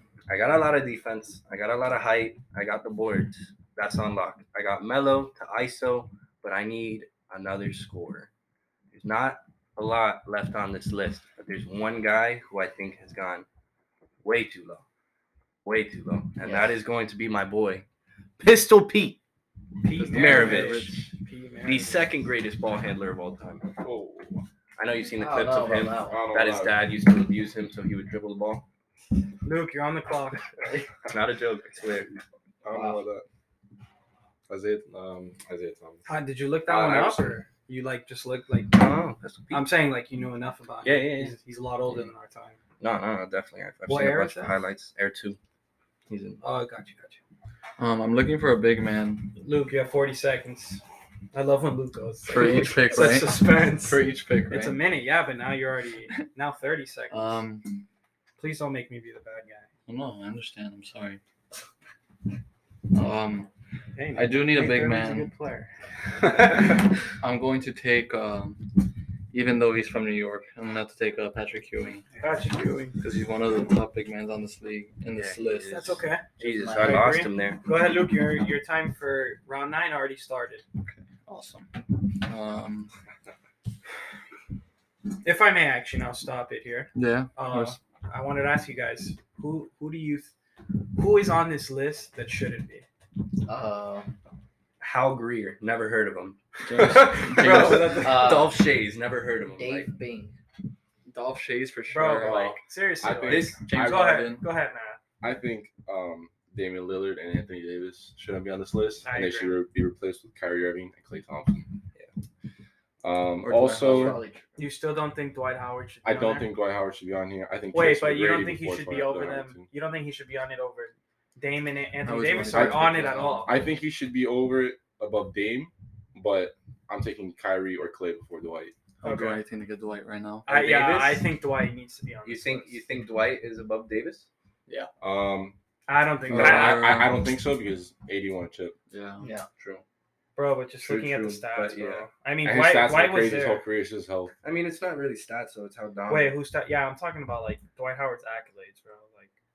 I got a lot of defense. I got a lot of height. I got the boards. That's unlocked. I got Mello to ISO, but I need another scorer. There's not a lot left on this list, but there's one guy who I think has gone way too low. Way too low. And that is going to be my boy, Pistol Pete, Pete Maravich, Pete the Maravich. second greatest ball handler of all time. Oh, I know you've seen the I don't clips know of about him. that one. That his dad used to abuse him so he would dribble the ball. Luke, you're on the clock. It's not a joke, I swear. I don't know about that. Isaiah, um, Isaiah Thomas. Uh, did you look that Uh, one up, Iverson. or you like just looked like? Oh, that's what I'm saying like you knew enough about. Yeah, him. yeah, yeah. He's, he's a lot older than our time. No, no, no, definitely. I've, I've What seen a era bunch is of that? highlights. Air two. He's in. Oh, got you, got you. Um, I'm looking for a big man Luke, you have 40 seconds. I love when Luke goes. for each pick, Such right? suspense. For each pick, right? It's a minute, yeah, but now you're already now 30 seconds. um, Please don't make me be the bad guy. no, I understand. I'm sorry. Um, Hey, I do need a Nate big Thurman's man. A good player. I'm going to take, um, even though he's from New York, I'm gonna have to take uh, Patrick Ewing Got you, Dewey. because he's one of the top big men on this league in this Yeah, he list. is. That's okay. Jesus, I I lost agree. him there. Go ahead, Luke. Your your time for round nine already started. Awesome. Um, If I may, actually, and I'll stop it here. yeah. Uh, I wanted to ask you guys who who do you th- who is on this list that shouldn't be? Uh, Hal Greer, never heard of him. James- Bro, James- that's- uh, Dolph Shays, never heard of him. Like, Dave Bing. Dolph Shays for Bro, sure. but, like like seriously, I like, think- this James go Harden. ahead, go ahead, Matt. I think um, Damian Lillard and Anthony Davis shouldn't be on this list, I and they agree. should re- be replaced with Kyrie Irving and Klay Thompson. Yeah. Um, Or Dwight also, Probably true. You still don't think Dwight Howard should? Be I on don't there? think Dwight Howard should be on here. I think. Wait, Jason but you don't McGrady think he before should be Dwight over Howard, them? too. You don't think he should be on it over Dame and Anthony was Davis wondering are if on they it at were. all? I think he should be over it above Dame, but I'm taking Kyrie or Klay before Dwight. I'll do okay. anything to get Dwight right now. I, yeah, Davis? I think Dwight needs to be on. You this think list. you think Dwight is above Davis? Um, I don't think Uh, no, that, I, I, I don't think so because 81 chip. Yeah. True. bro. But just True, looking at the true, but stats, bro. yeah. I mean, And his Dwight, stats Dwight are was crazy. His whole there. career is just health. I mean, it's not really stats, so it's how dominant. Wait, who's that? Yeah, I'm talking about like Dwight Howard's accolades, bro. Like,